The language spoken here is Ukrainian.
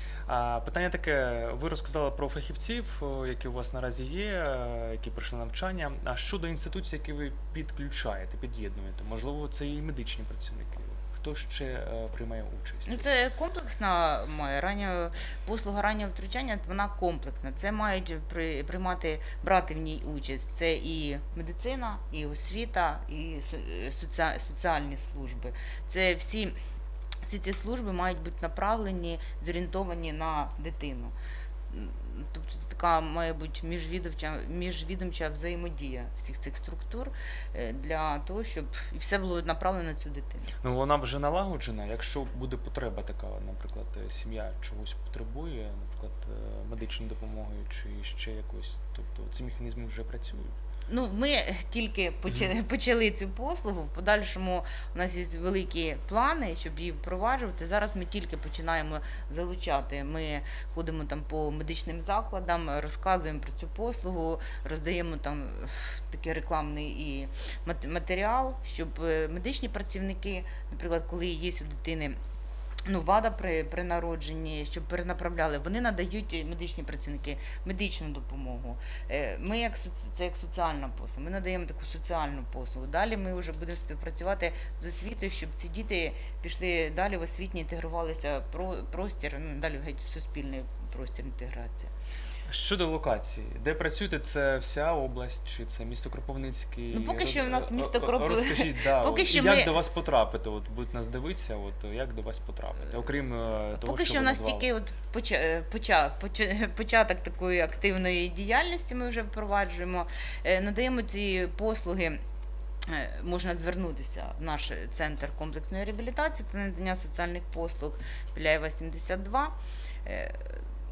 А, питання таке: ви розказали про фахівців, які у вас наразі є, е, які пройшли навчання. А щодо інституцій, які ви підключаєте, під'єднуєте, можливо, це і медичні працівники. Хто ще е, приймає участь? Ну, це комплексна моя рання послуга раннього втручання, вона комплексна. Це мають при, приймати брати в ній участь. Це і медицина, і освіта, і со- соці, соціальні служби. Це всі, всі ці служби мають бути направлені, зорієнтовані на дитину. Тобто це така має бути міжвідомча, міжвідомча взаємодія всіх цих структур е, для того, щоб і все було направлено на цю дитину. Ну вона вже налагоджена. Якщо буде потреба така, наприклад, е, сім'я чогось потребує, наприклад, е, медичної допомоги чи ще якось, тобто ці механізми вже працюють. Ну, ми тільки почали, почали цю послугу. В подальшому у нас є великі плани, щоб її впроваджувати. Зараз ми тільки починаємо залучати. Ми ходимо там по медичним закладам, розказуємо про цю послугу, роздаємо там такий рекламний і мат- матеріал, щоб е, медичні працівники, наприклад, коли є у дитини. Ну, вада при, при народженні, щоб перенаправляли, вони надають медичні працівники медичну допомогу. Е, Ми як це як соціальна послуга. Ми надаємо таку соціальну послугу. Далі ми вже будемо співпрацювати з освітою, щоб ці діти пішли далі в освітній, інтегрувалися про простір, ну далі геть в суспільний простір інтеграції. Щодо локації, де працюєте, це вся область, чи це місто Кропивницький? Ну, поки що в нас місто ро- Кропив- Розкажіть, да, Поки от, що як ми- до вас потрапити? От будуть нас дивитися, от як до вас потрапити? Окрім е, того, Поки що що в нас назвали. тільки от поча, е, поча, поча- початок такої активної діяльності ми вже впроваджуємо. Е, Надаємо ці послуги. е, Можна звернутися в наш центр комплексної реабілітації та надання соціальних послуг Біляєва 72.